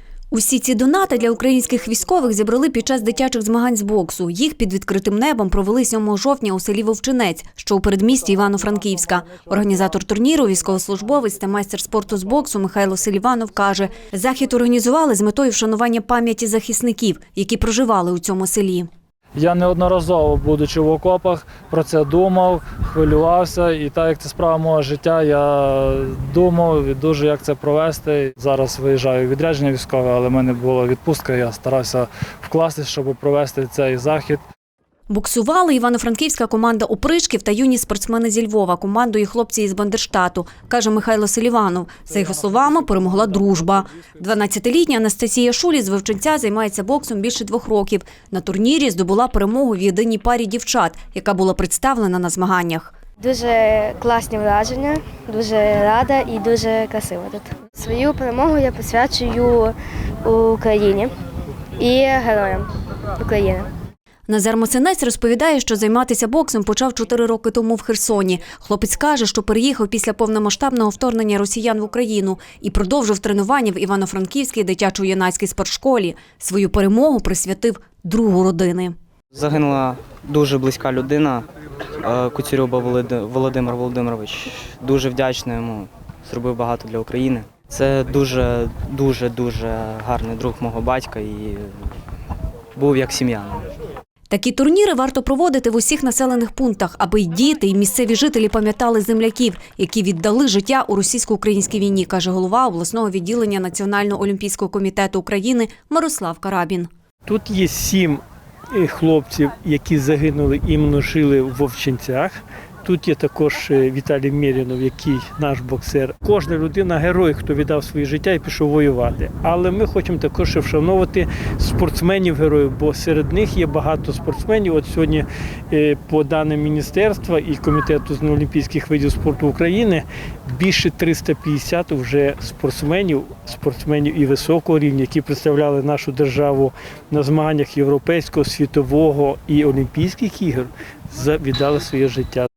Усі ці донати для українських військових зібрали під час дитячих змагань з боксу. Їх під відкритим небом провели 7 жовтня у селі Вовчинець, що у передмісті Івано-Франківська. Організатор турніру, військовослужбовець та майстер спорту з боксу Михайло Селіванов каже, захід організували з метою вшанування пам'яті захисників, які проживали у цьому селі. Я неодноразово, будучи в окопах, про це думав, хвилювався, і так як це справа мого життя, я думав і дуже як це провести. Зараз виїжджаю в відрядження військове, але в мене була відпустка. Я старався вкластися, щоб провести цей захід. Боксували івано-франківська команда опришків та юні спортсмени зі Львова, командою хлопці із Бандерштату, каже Михайло Селіванов. За його словами, перемогла дружба. 12-літня Анастасія Шулі з Вовчинця займається боксом більше двох років. На турнірі здобула перемогу в єдиній парі дівчат, яка була представлена на змаганнях. Дуже класні враження, дуже рада і дуже красиво тут. Свою перемогу я посвячую Україні і героям України. Назар Моцинець розповідає, що займатися боксом почав чотири роки тому в Херсоні. Хлопець каже, що переїхав після повномасштабного вторгнення росіян в Україну і продовжив тренування в Івано-Франківській дитячо-юнацькій спортшколі. Свою перемогу присвятив другу родини. Загинула дуже близька людина, е, Куцюрюба Володи- Володимир Володимирович. Дуже вдячний йому, зробив багато для України. Це дуже, дуже, дуже гарний друг мого батька і був як сім'я. Такі турніри варто проводити в усіх населених пунктах, аби й діти, і місцеві жителі пам'ятали земляків, які віддали життя у російсько-українській війні, каже голова обласного відділення Національного олімпійського комітету України Мирослав Карабін. Тут є сім е, хлопців, які загинули і множили в Вовчинцях. Тут є також е, Віталій Мєрінов, який наш боксер. Кожна людина герой, хто віддав своє життя і пішов воювати. Але ми хочемо також вшановувати спортсменів-героїв, бо серед них є багато спортсменів. От сьогодні, е, по даним міністерства і комітету з олімпійських видів спорту України, більше 350 вже спортсменів, спортсменів і високого рівня, які представляли нашу державу на змаганнях європейського, світового і олімпійських ігор, віддали своє життя.